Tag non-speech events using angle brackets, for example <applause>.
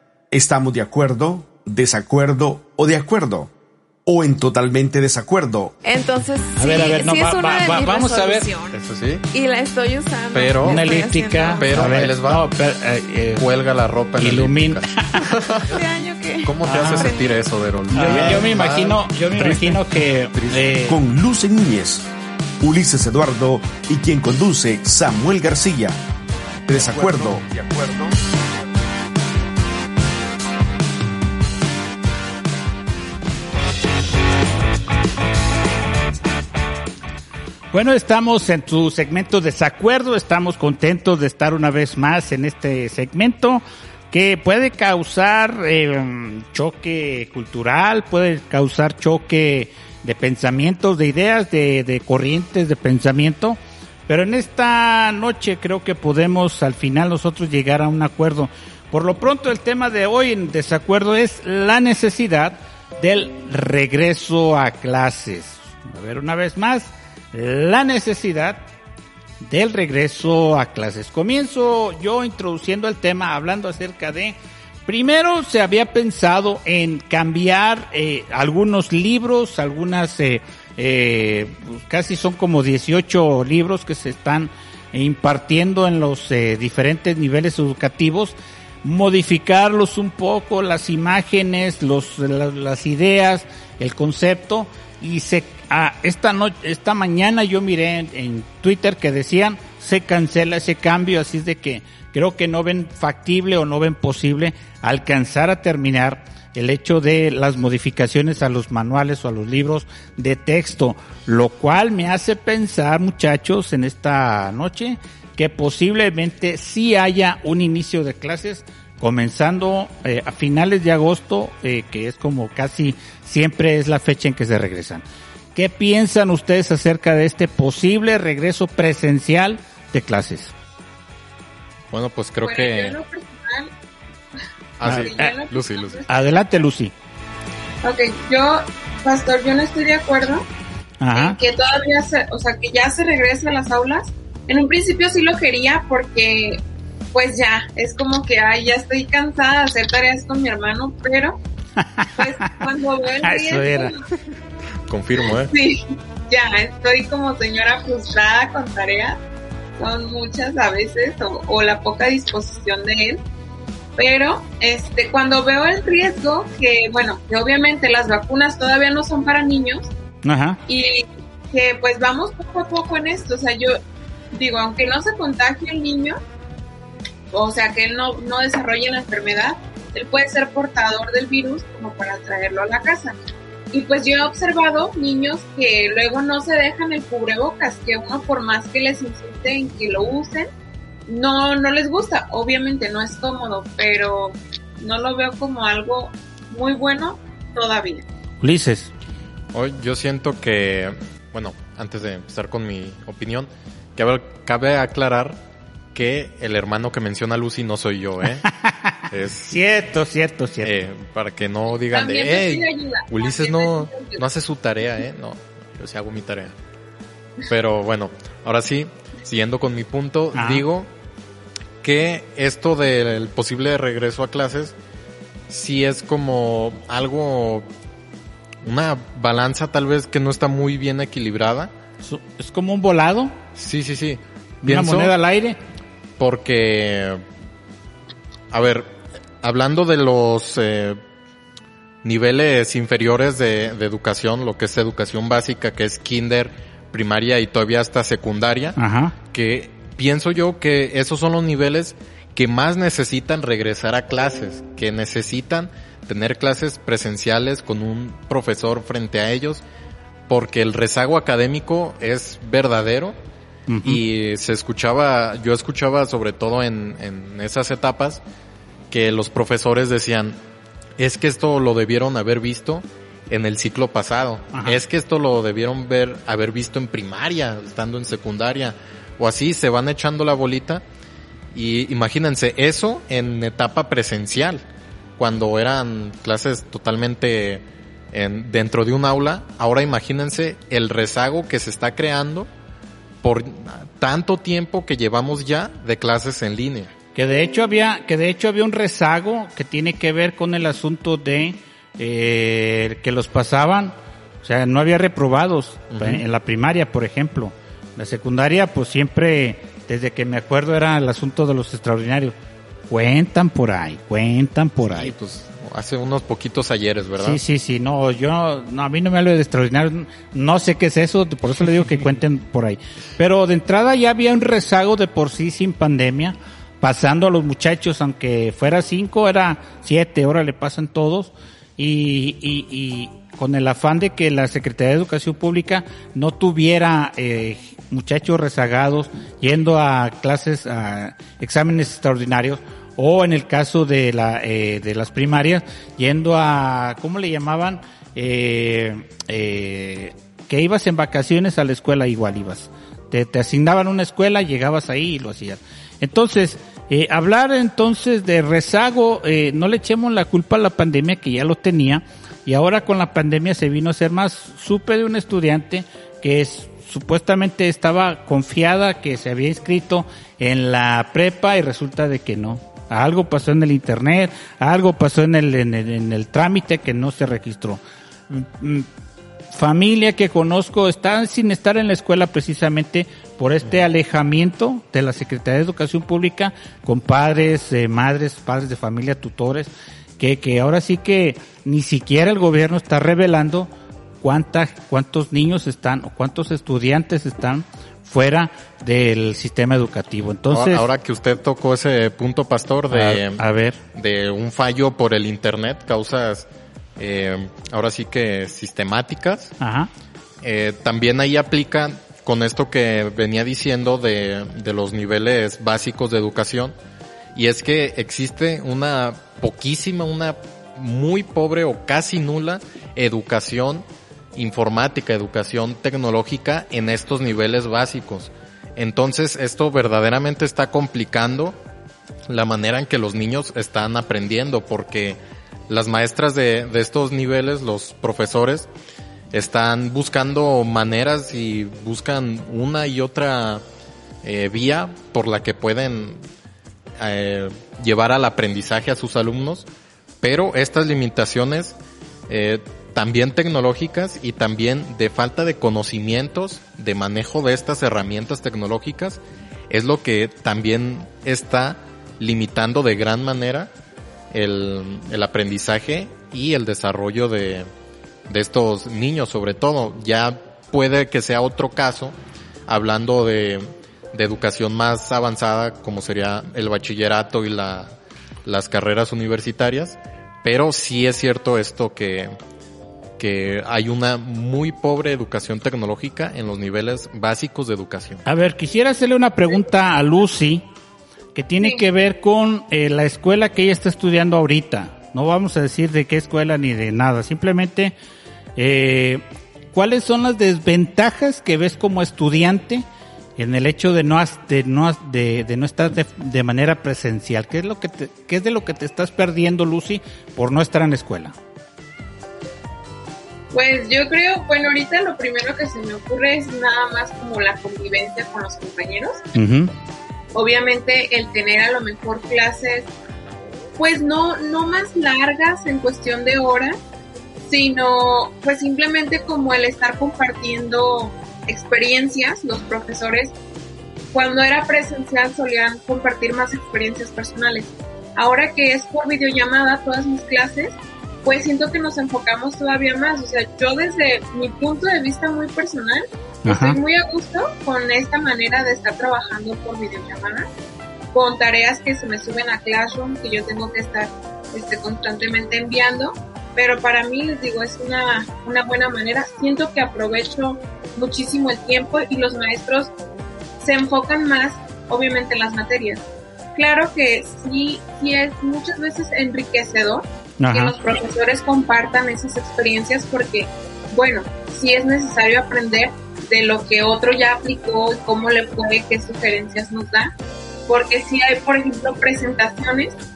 ¿estamos de acuerdo, desacuerdo o de acuerdo? ¿O en totalmente desacuerdo? Entonces, A sí, ver, a ver, no, sí va- es una va- de va- mis vamos a ver. Eso sí. Y la estoy usando. Pero- Una elíptica. Pero a ver, ahí les va. no, pero, eh, eh, Cuelga la ropa en la Ilumina. <laughs> ¿Este año qué? ¿Cómo te hace Ah. sentir eso, Derol? yo, yo- yo me imagino, yo me Triste. imagino que eh, Con Luce Núñez, Ulises Eduardo y quien conduce Samuel García. Desacuerdo. De acuerdo. Bueno, estamos en tu segmento desacuerdo, estamos contentos de estar una vez más en este segmento que puede causar eh, choque cultural, puede causar choque de pensamientos, de ideas, de, de corrientes de pensamiento, pero en esta noche creo que podemos al final nosotros llegar a un acuerdo. Por lo pronto el tema de hoy en desacuerdo es la necesidad del regreso a clases. A ver, una vez más, la necesidad del regreso a clases. Comienzo yo introduciendo el tema hablando acerca de, primero se había pensado en cambiar eh, algunos libros, algunas, eh, eh, pues casi son como 18 libros que se están impartiendo en los eh, diferentes niveles educativos, modificarlos un poco, las imágenes, los, la- las ideas, el concepto, y se ah, esta noche, esta mañana yo miré en, Twitter que decían se cancela ese cambio, así es de que creo que no ven factible o no ven posible alcanzar a terminar el hecho de las modificaciones a los manuales o a los libros de texto, lo cual me hace pensar, muchachos, en esta noche que posiblemente sí haya un inicio de clases comenzando eh, a finales de agosto, eh, que es como casi siempre es la fecha en que se regresan. ¿Qué piensan ustedes acerca de este posible regreso presencial de clases? Bueno, pues creo Bueno, que... yo personal, Ah, Ah, sí. yo Lucy. Adelante, Lucy. Ok, yo, Pastor, yo no estoy de acuerdo en que todavía se, o sea, que ya se regrese a las aulas. En un principio sí lo quería porque, pues ya, es como que, ay, ya estoy cansada de hacer tareas con mi hermano, pero, pues, <laughs> cuando veo el Eso era. riesgo, Confirmo, ¿eh? Sí, ya, estoy como señora frustrada con tareas. Son muchas a veces, o, o la poca disposición de él. Pero, este, cuando veo el riesgo, que, bueno, que obviamente las vacunas todavía no son para niños, Ajá. y que pues vamos poco a poco en esto. O sea, yo digo, aunque no se contagie el niño, o sea, que él no, no desarrolle la enfermedad, él puede ser portador del virus como para traerlo a la casa. Y pues yo he observado niños que luego no se dejan el cubrebocas, que uno por más que les insiste en que lo usen, no, no les gusta. Obviamente no es cómodo, pero no lo veo como algo muy bueno todavía. Ulises. Hoy yo siento que, bueno, antes de empezar con mi opinión, que a ver, cabe aclarar que el hermano que menciona Lucy no soy yo, ¿eh? <laughs> es Cierto, cierto, cierto. eh, para que no digan También de, hey. Ulises no, no hace su tarea, ¿eh? No, yo sí hago mi tarea. Pero bueno, ahora sí, siguiendo con mi punto, digo que esto del posible regreso a clases sí es como algo, una balanza tal vez que no está muy bien equilibrada. Es como un volado, Sí, sí, sí. una Pienso moneda al aire. porque, a ver, hablando de los eh, niveles inferiores de, de educación, lo que es educación básica, que es kinder, primaria y todavía hasta secundaria, Ajá. que pienso yo que esos son los niveles que más necesitan regresar a clases, que necesitan tener clases presenciales con un profesor frente a ellos, porque el rezago académico es verdadero y se escuchaba, yo escuchaba sobre todo en, en esas etapas que los profesores decían, es que esto lo debieron haber visto en el ciclo pasado, Ajá. es que esto lo debieron ver, haber visto en primaria, estando en secundaria, o así se van echando la bolita y imagínense eso en etapa presencial, cuando eran clases totalmente en, dentro de un aula, ahora imagínense el rezago que se está creando por tanto tiempo que llevamos ya de clases en línea. Que de hecho había, que de hecho había un rezago que tiene que ver con el asunto de eh, que los pasaban, o sea, no había reprobados en la primaria, por ejemplo. La secundaria, pues siempre, desde que me acuerdo, era el asunto de los extraordinarios. Cuentan por ahí, cuentan por ahí. Sí, pues hace unos poquitos ayeres, ¿verdad? Sí, sí, sí, no, yo, no, a mí no me hablo de extraordinario, no sé qué es eso, por eso le digo que cuenten por ahí. Pero de entrada ya había un rezago de por sí sin pandemia, pasando a los muchachos, aunque fuera cinco, era siete, ahora le pasan todos, y, y, y con el afán de que la Secretaría de Educación Pública no tuviera eh, muchachos rezagados yendo a clases, a exámenes extraordinarios, o en el caso de la eh, de las primarias yendo a cómo le llamaban eh, eh, que ibas en vacaciones a la escuela igual ibas. Te, asignaban una escuela llegabas ahí y lo hacías. Entonces eh, hablar entonces de rezago eh, no le echemos la culpa a la pandemia que ya lo tenía y ahora con la pandemia se vino a ser más. Supe de un estudiante que es supuestamente estaba confiada que se había inscrito en la prepa y resulta de que no. Algo pasó en el internet, algo pasó en el, en el, en el trámite que no se registró. Familia que conozco están sin estar en la escuela precisamente por este alejamiento de la Secretaría de Educación Pública con padres, eh, madres, padres de familia, tutores, que, que ahora sí que ni siquiera el gobierno está revelando cuántas, cuántos niños están o cuántos estudiantes están fuera del sistema educativo. Entonces, ahora que usted tocó ese punto, pastor, de, a, a ver, de un fallo por el internet, causas eh, ahora sí que sistemáticas, ajá, eh, también ahí aplica con esto que venía diciendo de, de los niveles básicos de educación, y es que existe una poquísima, una muy pobre o casi nula educación informática, educación tecnológica en estos niveles básicos. Entonces esto verdaderamente está complicando la manera en que los niños están aprendiendo porque las maestras de, de estos niveles, los profesores, están buscando maneras y buscan una y otra eh, vía por la que pueden eh, llevar al aprendizaje a sus alumnos, pero estas limitaciones eh, también tecnológicas y también de falta de conocimientos de manejo de estas herramientas tecnológicas es lo que también está limitando de gran manera el, el aprendizaje y el desarrollo de, de estos niños sobre todo. Ya puede que sea otro caso hablando de, de educación más avanzada como sería el bachillerato y la, las carreras universitarias, pero sí es cierto esto que, que hay una muy pobre educación tecnológica en los niveles básicos de educación. A ver, quisiera hacerle una pregunta a Lucy que tiene Sí. que ver con eh, la escuela que ella está estudiando ahorita. No vamos a decir de qué escuela ni de nada, simplemente eh, cuáles son las desventajas que ves como estudiante en el hecho de no de no de, de no estar de, de manera presencial. ¿Qué es lo que te- qué es de lo que te estás perdiendo, Lucy, por no estar en la escuela? Pues yo creo, bueno, ahorita lo primero que se me ocurre es nada más como la convivencia con los compañeros. Ujú. Obviamente el tener a lo mejor clases, pues no, no más largas en cuestión de horas, sino pues simplemente como el estar compartiendo experiencias, los profesores cuando era presencial solían compartir más experiencias personales. Ahora que es por videollamada todas mis clases, pues siento que nos enfocamos todavía más. O sea, yo desde mi punto de vista muy personal, Ajá. estoy muy a gusto con esta manera de estar trabajando por videollamada, con tareas que se me suben a Classroom, que yo tengo que estar este, constantemente enviando. Pero para mí, les digo, es una, una buena manera. Siento que aprovecho muchísimo el tiempo y los maestros se enfocan más, obviamente, en las materias. Claro que sí, sí es muchas veces enriquecedor que Ajá. los profesores compartan esas experiencias porque, bueno, sí es necesario aprender de lo que otro ya aplicó y cómo le fue, qué sugerencias nos da, porque sí hay, por ejemplo, presentaciones